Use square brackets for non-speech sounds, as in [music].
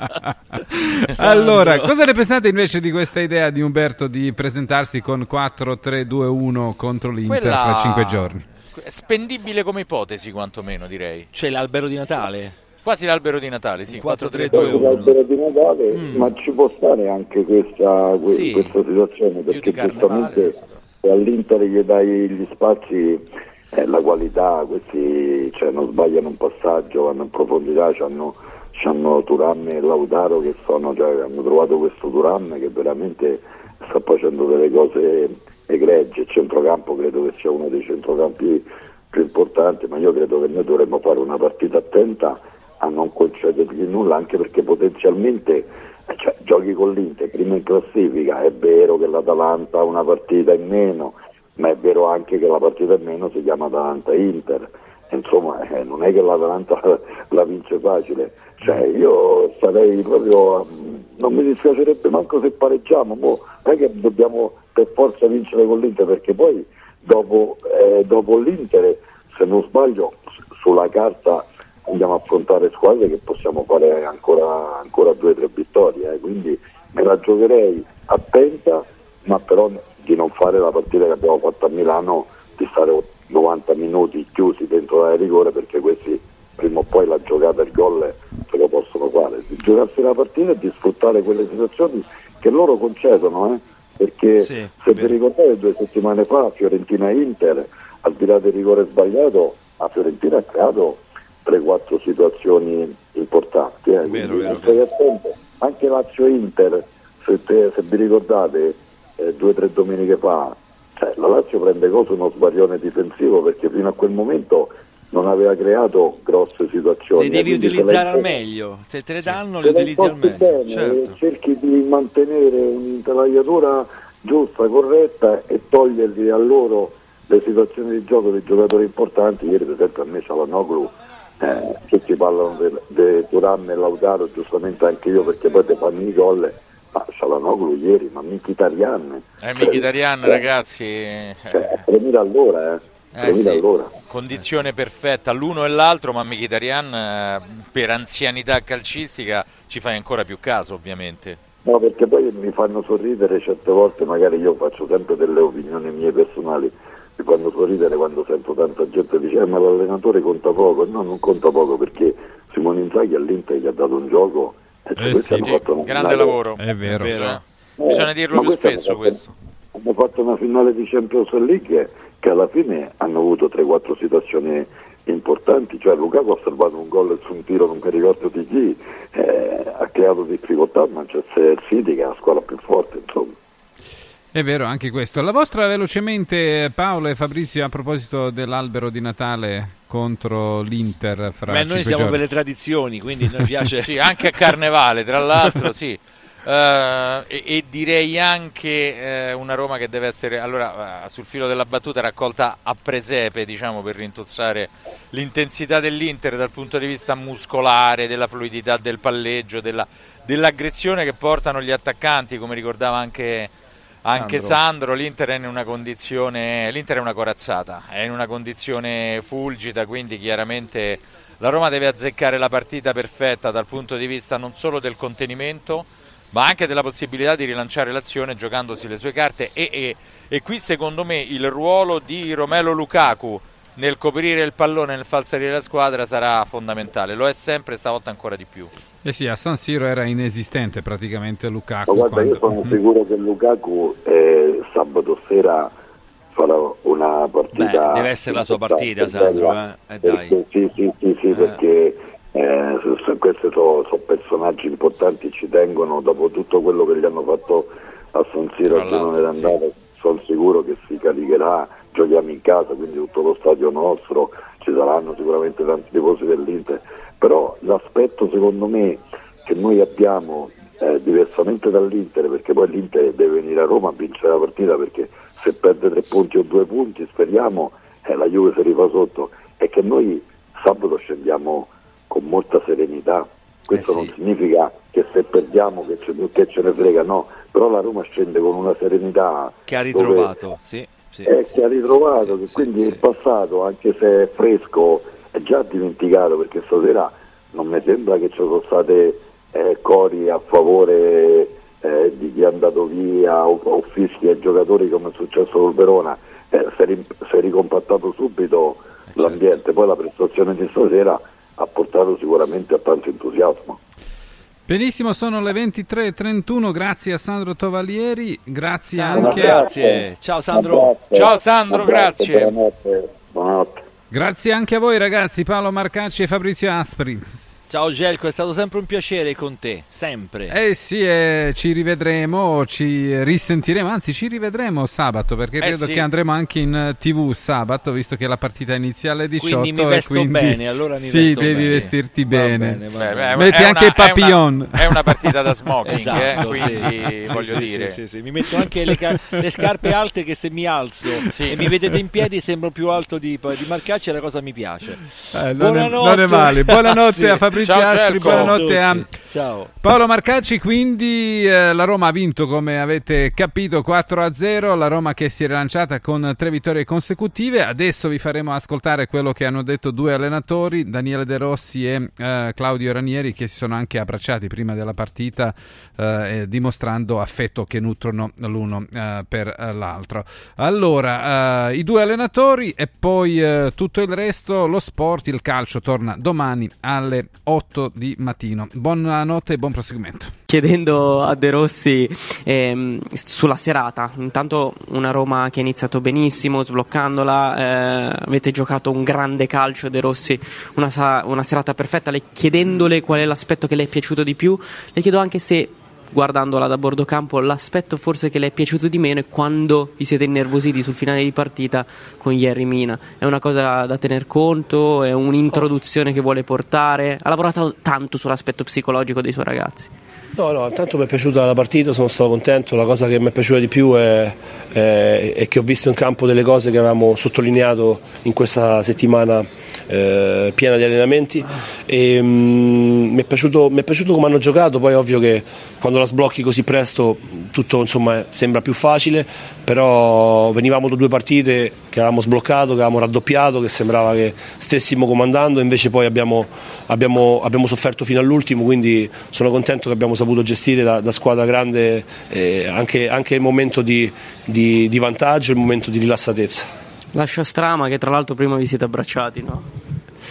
Allora, cosa ne pensate invece di questa idea di Umberto di presentarsi con 4-3-2-1 contro l'Inter Quella- fra 5 giorni? Spendibile come ipotesi, quantomeno direi. C'è l'albero di Natale? Quasi l'albero di Natale, sì. 4-3-2-1. Poi l'albero di Natale, ma ci può stare anche questa, que- Sì. questa situazione perché giustamente se all'Inter gli dai gli spazi eh, la qualità, questi cioè, non sbagliano un passaggio, vanno in profondità, hanno, Turam e Lautaro che sono, cioè, hanno trovato questo Turam che veramente sta facendo delle cose egregie, il centrocampo credo che sia uno dei centrocampi più importanti, ma io credo che noi dovremmo fare una partita attenta a non concedergli nulla, anche perché potenzialmente eh, cioè, giochi con l'Inter, prima in classifica, è vero che l'Atalanta ha una partita in meno, ma è vero anche che la partita in meno si chiama Atalanta-Inter, insomma eh, non è che l'Atalanta [laughs] la vince facile, cioè, io sarei proprio, non mi dispiacerebbe manco se pareggiamo, mo, non è che dobbiamo per forza vincere con l'Inter, perché poi dopo, eh, dopo l'Inter, se non sbaglio, sulla carta andiamo a affrontare squadre che possiamo fare ancora, ancora due o tre vittorie, eh, quindi me la giocherei attenta, ma però di non fare la partita che abbiamo fatto a Milano, di stare 90 minuti chiusi dentro la rigore perché questi prima o poi la giocata e il gol se lo possono fare, di giocarsi la partita e di sfruttare quelle situazioni che loro concedono, eh, perché se vi ricordate due settimane fa Fiorentina-Inter, al di là del rigore sbagliato, la Fiorentina ha creato 3-4 situazioni importanti. Eh, quindi state attento. Anche Lazio-Inter, se, te- se vi ricordate, eh, due o tre domeniche fa, cioè, la Lazio prende cosa uno sbaglione difensivo perché fino a quel momento non aveva creato grosse situazioni. Le devi se utilizzare al meglio. Se te le danno, se le utilizzi al meglio. bene, Certo. cerchi di mantenere un'intelaiatura giusta, corretta e togliergli a loro le situazioni di gioco dei giocatori importanti. Ieri per esempio a me Cialanoglu, eh, tutti parlano di Turan e Lautaro, giustamente anche io perché poi ti fanno i gol, ma Cialanoglu ieri, ma Mkhitaryan, Eh, Mkhitaryan, ragazzi, cioè, a 3.000 all'ora, eh. Eh, 3.000 sì. all'ora. condizione perfetta l'uno e l'altro, ma Mkhitaryan eh, per anzianità calcistica ci fai ancora più caso, ovviamente. No, perché poi mi fanno sorridere certe volte, magari io faccio sempre delle opinioni mie personali, mi fanno sorridere quando sento tanta gente che dice "Eh, ma l'allenatore conta poco, no non conta poco perché Simone Inzaghi all'Inter gli ha dato un gioco e cioè, Eh sì, hanno sì, Grande finale- lavoro. È vero. Cioè, Eh, Bisogna dirlo ma più spesso fatto- questo. hanno fatto una finale di Champions League che alla fine hanno avuto 3-4 situazioni importanti, cioè Lukaku ha salvato un gol su un tiro non mi ricordo di chi, eh, ha creato difficoltà a Manchester City che è la squadra più forte, insomma. È vero, anche questo. La vostra velocemente, Paolo e Fabrizio, a proposito dell'albero di Natale contro l'Inter fra Beh, noi siamo giorni. per le tradizioni, quindi noi piace... [laughs] sì, anche a Carnevale, tra l'altro, sì. Uh, e, e, direi anche uh, una Roma che deve essere allora uh, sul filo della battuta raccolta a presepe diciamo per rintuzzare l'intensità dell'Inter dal punto di vista muscolare della fluidità del palleggio della, dell'aggressione che portano gli attaccanti come ricordava anche, anche Sandro. Sandro l'Inter è in una condizione l'Inter è una corazzata è in una condizione fulgida quindi chiaramente la Roma deve azzeccare la partita perfetta dal punto di vista non solo del contenimento ma anche della possibilità di rilanciare l'azione giocandosi le sue carte e, e, e, qui secondo me il ruolo di Romelo Lukaku nel coprire il pallone nel far salire la squadra sarà fondamentale, lo è sempre stavolta ancora di più. Eh sì, a San Siro era inesistente praticamente Lukaku. Ma guarda, quando... io sono sicuro che Lukaku eh, sabato sera farà una partita. Beh, deve essere la sua partita, Sandro. Eh? Eh, dai. Sì, sì, sì, sì perché eh, questi sono, sono, personaggi importanti, ci tengono dopo tutto quello che gli hanno fatto a San Siro sì. sono sicuro che si caricherà, giochiamo in casa, quindi tutto lo stadio nostro, ci saranno sicuramente tanti tifosi dell'Inter, però l'aspetto secondo me che noi abbiamo eh, diversamente dall'Inter, perché poi l'Inter deve venire a Roma a vincere la partita perché se perde tre punti o due punti speriamo eh, la Juve si rifà sotto, è che noi sabato scendiamo con molta serenità. Questo eh sì. non significa che se perdiamo che ce, che ce, ne frega, no, però la Roma scende con una serenità che ha ritrovato, dove, sì, sì, eh, sì, che ha ritrovato, che quindi il passato, anche se è fresco, è già dimenticato perché stasera non mi sembra che ci sono state eh, cori a favore eh, di chi è andato via o, o fischi ai giocatori come è successo col Verona, eh, si, è, si è ricompattato subito certo. l'ambiente, poi la prestazione di stasera ha portato sicuramente a tanto entusiasmo. Benissimo, sono le 23.31, grazie a Sandro Tovalieri, grazie Sandro, anche grazie. Ciao Sandro. Ciao Sandro, grazie. Buonanotte. Buonanotte. Grazie anche a voi ragazzi, Paolo Marcacci e Fabrizio Aspri. Ciao Gelco, è stato sempre un piacere con te, sempre. Eh sì, eh, ci rivedremo, ci risentiremo, anzi ci rivedremo sabato perché Eh credo sì. che andremo anche in tv sabato visto che la partita iniziale è 18 Quindi mi vesto quindi bene, allora mi Sì, vesto devi bene. vestirti bene. bene, bene. Metti anche il papillon. È una, è una partita da smoking, [laughs] Esatto, eh, sì. quindi Sì, voglio sì, dire. sì, sì, sì. Mi metto anche le, ca- le scarpe alte che se mi alzo Sì. e mi vedete in piedi sembro più alto di, di Marcacci e la cosa mi piace. Eh, non, è, Buonanotte. non è male. Buonanotte [laughs] Sì. a Fabrizio Ciao, Astri, Gelco. buonanotte a Ciao. Paolo Marcacci. Quindi eh, la Roma ha vinto, come avete capito, 4-0. La Roma che si è rilanciata con tre vittorie consecutive. Adesso vi faremo ascoltare quello che hanno detto due allenatori, Daniele De Rossi e eh, Claudio Ranieri, che si sono anche abbracciati prima della partita, eh, dimostrando affetto che nutrono l'uno eh, per eh, l'altro. Allora, eh, i due allenatori e poi eh, tutto il resto, lo sport, il calcio torna domani alle 8 di mattino. Buonanotte e buon proseguimento. chiedendo a De Rossi ehm, sulla serata. Intanto una Roma che ha iniziato benissimo, sbloccandola, eh, avete giocato un grande calcio De Rossi, una, una serata perfetta, le- chiedendole qual è l'aspetto che le è piaciuto di più, le chiedo anche se guardandola da bordo campo l'aspetto forse che le è piaciuto di meno è quando vi siete innervositi sul finale di partita con Jerry Mina. È una cosa da tener conto? È un'introduzione che vuole portare? Ha lavorato tanto sull'aspetto psicologico dei suoi ragazzi No, no, intanto mi è piaciuta la partita, sono stato contento, la cosa che mi è piaciuta di più è, è- è che ho visto in campo delle cose che avevamo sottolineato in questa settimana eh, piena di allenamenti. E mm, mi, è piaciuto, mi è piaciuto come hanno giocato, poi è ovvio che quando la sblocchi così presto tutto insomma, sembra più facile, però venivamo da due partite che avevamo sbloccato, che avevamo raddoppiato, che sembrava che stessimo comandando, invece poi abbiamo, abbiamo- abbiamo sofferto fino all'ultimo, quindi sono contento che abbiamo saputo gestire da, da squadra grande eh, anche, anche il momento di, di- di vantaggio, il momento di rilassatezza. lascia strama che tra l'altro prima vi siete abbracciati no?